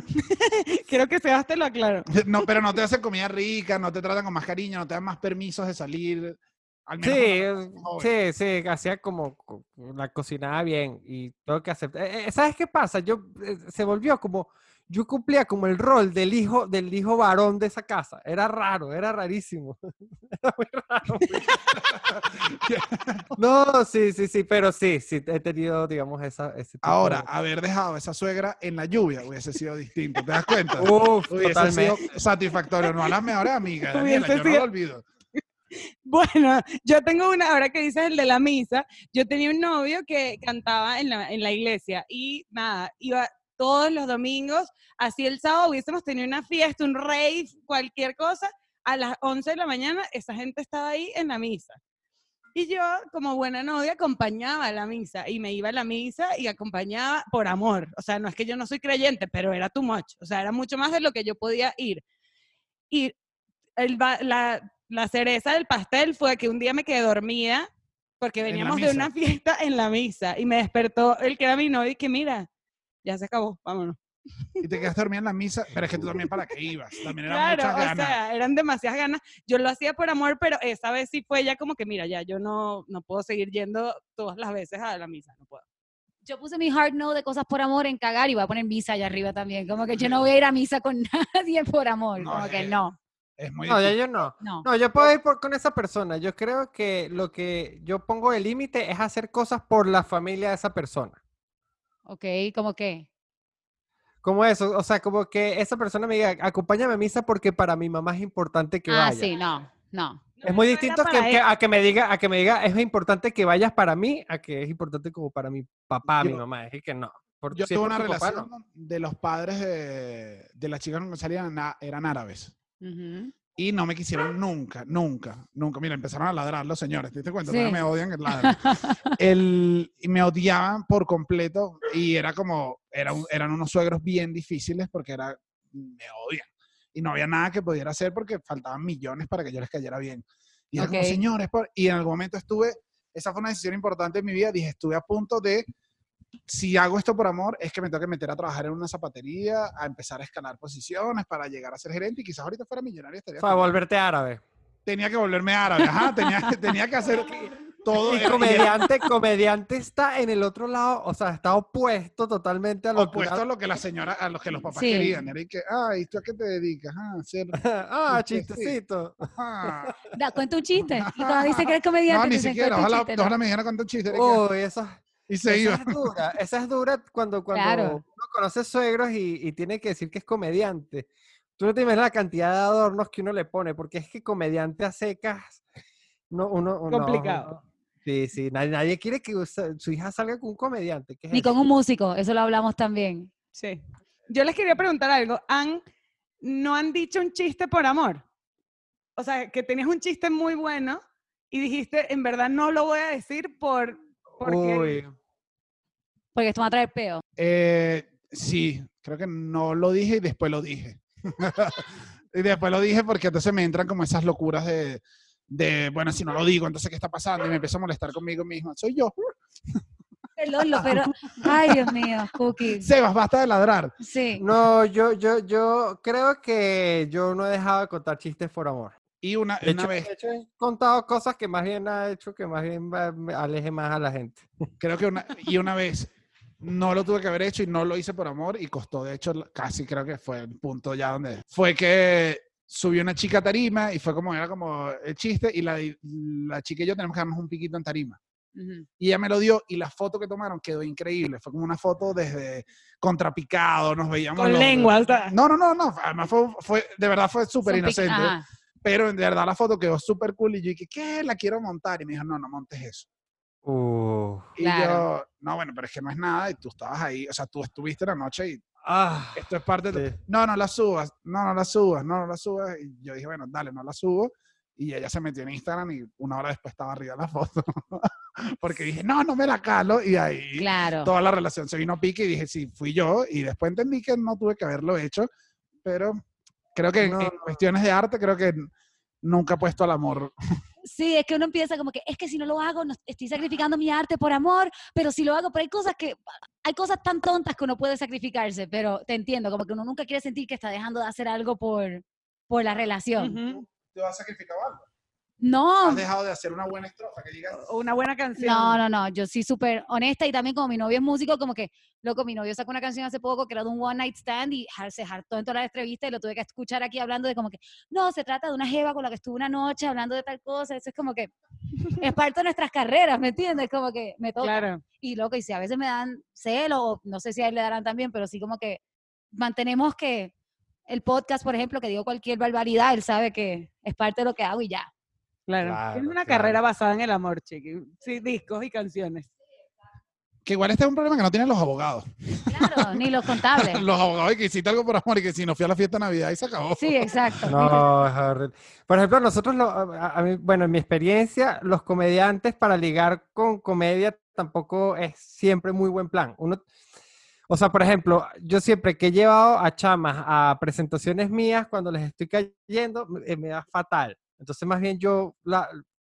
Creo que Sebas te lo aclaró. No, pero no te hacen comida rica, no te tratan con más cariño, no te dan más permisos de salir. Al menos Sí, cuando- eh, joven. sí, sí, hacía como co- la cocinaba bien y tengo que aceptar. eh, eh, ¿Sabes qué pasa? Yo eh, se volvió como yo cumplía como el rol del hijo del hijo varón de esa casa. Era raro, era rarísimo. Era muy raro. No, sí, sí, sí, pero sí, sí he tenido digamos esa ese tipo Ahora, de- haber dejado a esa suegra en la lluvia hubiese sido distinto, ¿te das cuenta? Uf, hubiese sido totalmente. satisfactorio, no a las mejores amigas, Daniela, Hubiese yo no sido- lo olvido. Bueno, yo tengo una, ahora que dices el de la misa, yo tenía un novio que cantaba en la, en la iglesia y nada, iba todos los domingos, así el sábado hubiésemos tenido una fiesta, un rave, cualquier cosa, a las 11 de la mañana esa gente estaba ahí en la misa. Y yo, como buena novia, acompañaba a la misa y me iba a la misa y acompañaba por amor. O sea, no es que yo no soy creyente, pero era too much. O sea, era mucho más de lo que yo podía ir. Y el ba- la, la cereza del pastel fue que un día me quedé dormida porque En la veníamos de una fiesta en la misa y me despertó el que era mi novio y que mira, ya se acabó, vámonos. Y te quedaste dormida en la misa, pero es que tú también para qué ibas, también eran Claro, muchas o ganas. sea, eran demasiadas ganas. Yo lo hacía por amor, pero esa vez sí fue ya como que mira, ya yo no, no puedo seguir yendo todas las veces a la misa, no puedo. Yo puse mi hard no de cosas por amor en cagar y voy a poner misa allá arriba también. Como que yo no voy a ir a misa con nadie por amor. No, como que eh, no. Es muy No, ya difícil. yo no. No. No, yo puedo ir por- con esa persona. Yo creo que lo que yo pongo de límite es hacer cosas por la familia de esa persona. Ok, ¿cómo qué? Como eso, o sea, como que esa persona me diga, acompáñame a misa porque para mi mamá es importante que ah, vaya. sí, no, no. Es muy era distinto que- para que- él. a que me diga, a que me diga, es importante que vayas para mí, a que es importante como para mi papá, mi Yo- mamá. Es que no. Por- Yo si es tuve por una tu papá, no. relación de los padres de, de las chicas que salían, na- eran árabes. Ujú. Y no me quisieron nunca, nunca, nunca. Mira, empezaron a ladrar los señores, ¿te diste cuenta? Sí. Todavía Me odian el ladro. El, y me odiaban por completo y era como, era un- eran unos suegros bien difíciles porque era, me odian. Y no había nada que pudiera hacer porque faltaban millones para que yo les cayera bien. Y era Ok. como, señores, por-". y en algún momento estuve, esa fue una decisión importante en mi vida, dije, estuve a punto de, si hago esto por amor, es que me tengo que meter a trabajar en una zapatería, a empezar a escalar posiciones para llegar a ser gerente y quizás ahorita fuera millonario estaría O sea, feliz volverte árabe. tenía que volverme árabe, ajá, tenía, tenía que hacer todo. Y era- comediante, comediante está en el otro lado, o sea, está opuesto totalmente a era lo opuesto a curado. lo que la señora, a lo que los papás Sí. querían. Era y que, ay, ¿tú a qué te dedicas? Ah, a ser- ah, Sí, sí, sí. chistecito. ah". Da, cuenta un chiste. Y cuando dice que eres comediante, No, ni dicen, siquiera, "Cuenta un ojalá, chiste", ¿no? Oh, ojalá me dijera cuánto chiste. era y que- Uy, esa, y se esa iba. es dura. Esa es dura cuando, cuando Claro. uno conoce suegros y, y tiene que decir que es comediante. Tú no te imaginas la cantidad de adornos que uno le pone, porque es que comediante a secas, no, uno, uno- Complicado. uno- sí, sí, nadie, nadie quiere que usa- su hija salga con un comediante. ¿qué es Ni eso? con un músico, eso lo hablamos también. Sí. Yo les quería preguntar algo. ¿Han, ¿No han dicho un chiste por amor? O sea, que tenías un chiste muy bueno y dijiste, en verdad no lo voy a decir por... Porque... Uy, Porque esto va a traer peo. Eh, sí, creo que no lo dije y después lo dije. y después lo dije porque entonces me entran como esas locuras de, de, bueno, si no lo digo, entonces ¿qué está pasando? Y me empiezo a molestar conmigo mismo. Soy yo. Perdón, lo- pero. Ay, Dios mío, Cookie. Sebas, basta de ladrar. Sí. No, yo, yo, yo creo que yo no he dejado de contar chistes por amor. Y una, De una hecho, vez de hecho, he contado cosas que más bien ha hecho que más bien va- me aleje más a la gente. Creo que una, y una vez no lo tuve que haber hecho y no lo hice por amor y costó, de hecho, la- casi creo que fue el punto ya donde fue que subió una chica a tarima y fue como, era como el chiste y la, la chica y yo tenemos que darnos un piquito en tarima. Ujú. Y ella me lo dio y la foto que tomaron quedó increíble. Fue como una foto desde contrapicado, nos veíamos. Con los- lengua, o sea. No, no, no, no. Además fue, fue- de verdad fue súper Son pic- inocente Ajá. pero en verdad la foto quedó súper cool y yo dije, ¿qué? La quiero montar. Y me dijo, no, no montes eso. Uh, Y Claro. yo, no, bueno, pero es que no es nada y tú estabas ahí, o sea, tú estuviste la noche y ah, esto es parte de... tu- sí. No, no la subas, no, no la subas, no, no la subas. Y yo dije, bueno, dale, no la subo. Y ella se metió en Instagram y una hora después estaba arriba la foto. Porque dije, no, no me la calo. Y ahí Claro. toda la relación se vino a pique y dije, sí, fui yo. Y después entendí que no tuve que haberlo hecho, pero creo que en- No, en cuestiones de arte, creo que nunca he puesto al amor Sí, es que uno empieza como que es que si no lo hago, no- estoy sacrificando mi arte por amor, pero si lo hago, pero hay cosas que, hay cosas tan tontas que uno puede sacrificarse, pero te entiendo, como que uno nunca quiere sentir que está dejando de hacer algo por, por la relación. Ujú. te vas a sacrificar algo. No, Has dejado de hacer una buena estrofa que digas. O Una buena canción. No, no, no, yo sí súper honesta y también como mi novio es músico, como que, loco, mi novio sacó una canción hace poco que era de un one night stand y ja- se hartó en toda la entrevista y lo tuve que escuchar aquí hablando de como que, no, se trata de una jeva con la que estuve una noche hablando de tal cosa, eso es como que es parte de nuestras carreras, ¿me entiendes? Como que me toca. Claro. Y loco, y si a veces me dan celo, o no sé si a él le darán también, pero sí como que mantenemos que el podcast, por ejemplo, que digo cualquier barbaridad, él sabe que es parte de lo que hago y ya. Claro. Claro, Tienes una claro. carrera basada en el amor, chiqui. Sí, discos y canciones. Que igual este es un problema que no tienen los abogados. Claro, ni los contables. Los abogados y que hiciste algo por amor y que si no fui a la fiesta de Navidad y se acabó. Sí, exacto. ni los- No, es horrible. Por ejemplo, nosotros, lo- a- a mí- bueno, en mi experiencia, los comediantes para ligar con comedia tampoco es siempre muy buen plan. Uno, o sea, por ejemplo, yo siempre que he llevado a chamas a presentaciones mías, cuando les estoy cayendo, me, eh, me da fatal. Entonces, más bien yo la,